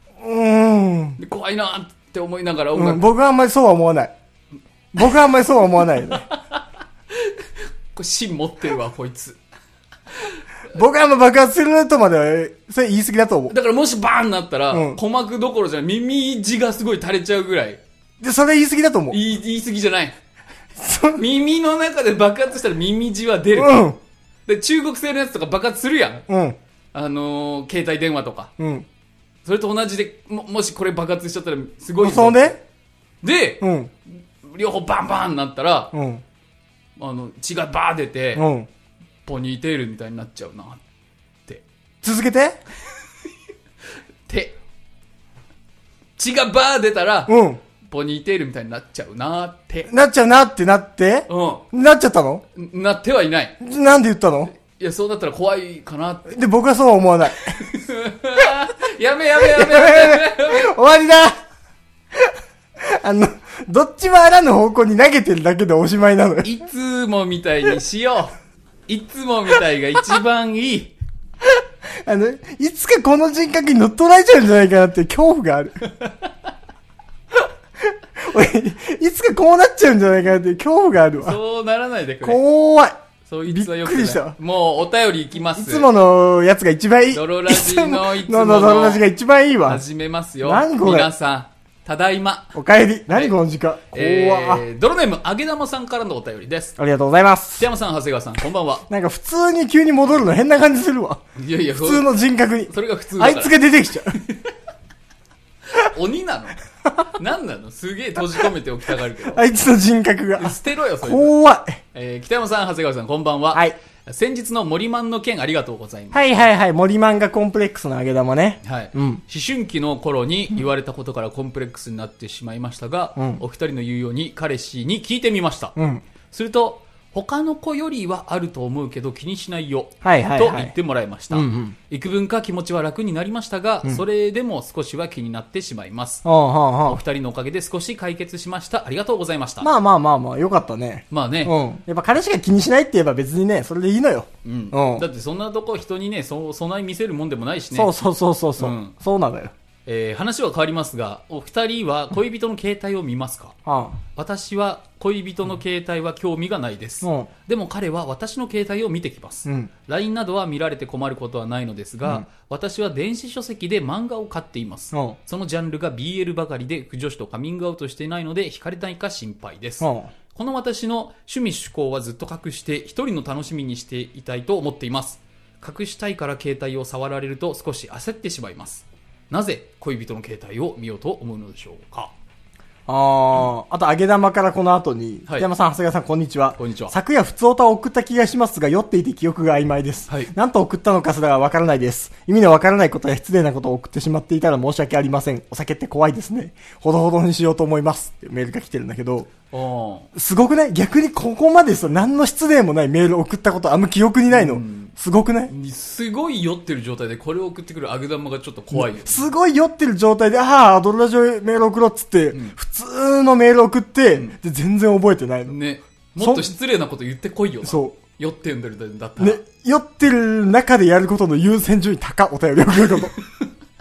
うん。で怖いなって思いながら音う楽、ん、僕はあんまりそうは思わない。僕はあんまりそうは思わな いよね。これ芯持ってるわ、こいつ。僕はあんま爆発するとまでは、それ言い過ぎだと思だからもしバーンなったら、うん鼓膜どころじゃない、耳地がすごい垂れちゃうぐらい。う。で、それ言い過ぎだと思う。言い、言い過ぎじゃない。そうん。耳の中で爆発したら耳地は出る。で、中国製のやつとか爆発するやん。うん。あのー、携帯電話とか。うん。それと同じで、も、もしこれ爆発しちゃったら、すごいぞそうね。で、うん。両方バンバンなったら、うん。あの、血がバー出て、うん。ポニーテールみたいになっちゃうな。って。続けて。て。血がバー出たら、うん。ポニーテールみたいになっちゃうな。って。なっちゃうなってなって。うなっちゃったのん。なってはいない。なんで言ったのいや、そうなったら怖いかな って。で、僕はそうは思わない。 やべやべやべやべややべ終わりだ あの、どっちもあらぬ方向に投げてるだけでおしまいなのよべ。いつもみたいにしよう。いつもみたいが一番いい。あの、いつかこの人格に乗っ取られちゃうんじゃないかなっていう恐 怖がある。俺、いつかこうなっちゃうんじゃないかなっていう恐怖があるわ。そうならないでくれ。怖い。そういつはよくないびっくりしたもうお便りいきます。いつものやつが一番いい。ドロラジのいつものいドロラジが一番いいわ。始めますよ。何これ皆さん、ただいま。お帰り。何この時間。怖、えいー、ドロネーム、あげ玉さんからのお便りです。ありがとうございます。北山さん、長谷川さん、こんばんは。なんか普通に急に戻るの変な感じするわ。いやいや、普通の人格に。それが普通だあからいつが出 てきちゃう。鬼な の何なのすげえ閉じ込めておきたがるけど。あいつの人格が。捨てろよ、それ。怖い。えー、北山さん、長谷川さん、こんばんは。はい。先日の森マンの件ありがとうございます。はいはいはい。森漫画コンプレックスの揚げ玉ね。はい。うん思春期の頃に言われたことからコンプレックスになってしまいましたが、んお二人の言うように彼氏に聞いてみました。うん。すると、他の子よりはあると思うけど気にしないよ。はいはいとは言っい。てもらいました、うんうん幾分か気持ちは楽になりましたが、それでも少しは気になってしまいます、ああはあおは二人のおかげで少し解決しましたありがとうございましたあ。ままあまあまあまあ、よかったね。あうねん、。やっぱ彼氏が気にしないって言えば別にね、それでいいのよ。うんうんだってそんなとこ人にねそ備え見せるもんでもないしねそうそうそうそうそう、うんそうなのよ。えー話は変わりますがお二人は恋人の携帯を見ますかあ私は恋人の携帯は興味がないです、うんでも彼は私の携帯を見てきます、うん LINE などは見られて困ることはないのですが、私は電子書籍で漫画を買っています、うんそのジャンルが BL ばかりで不女子とカミングアウトしていないので惹かれないか心配です、うんこの私の趣味趣向はずっと隠して一人の楽しみにしていたいと思っています隠したいから携帯を触られると少し焦ってしまいますなぜ恋人の携帯を見ようと思うのでしょうかああ、あと揚げ玉からこの後に、はい北山さん、長谷川さん、こんにちは。こんにちは昨夜、普通歌を送った気がしますが、酔っていて記憶が曖昧です。はいなんと送ったのかすらわからないです。意味のわからないことや失礼なことを送ってしまっていたら申し訳ありません。お酒って怖いですね。ほどほどにしようと思います。ってメールが来てるんだけど、ああすごくない逆にここまでさ、何の失礼もないメール送ったことあんま記憶にないの。すごくないすごい酔ってる状態でこれを送ってくる揚げ玉がちょっと怖いよ、すごい酔ってる状態で、ああ、ドロラジオメール送ろうっつって、普通のメール送って、で、全然覚えてないの。ねもっと失礼なこと言ってこいよなそ酔ってんだるだったう。ら、ね、酔ってる中でやることの優先順位高、お便り送るこ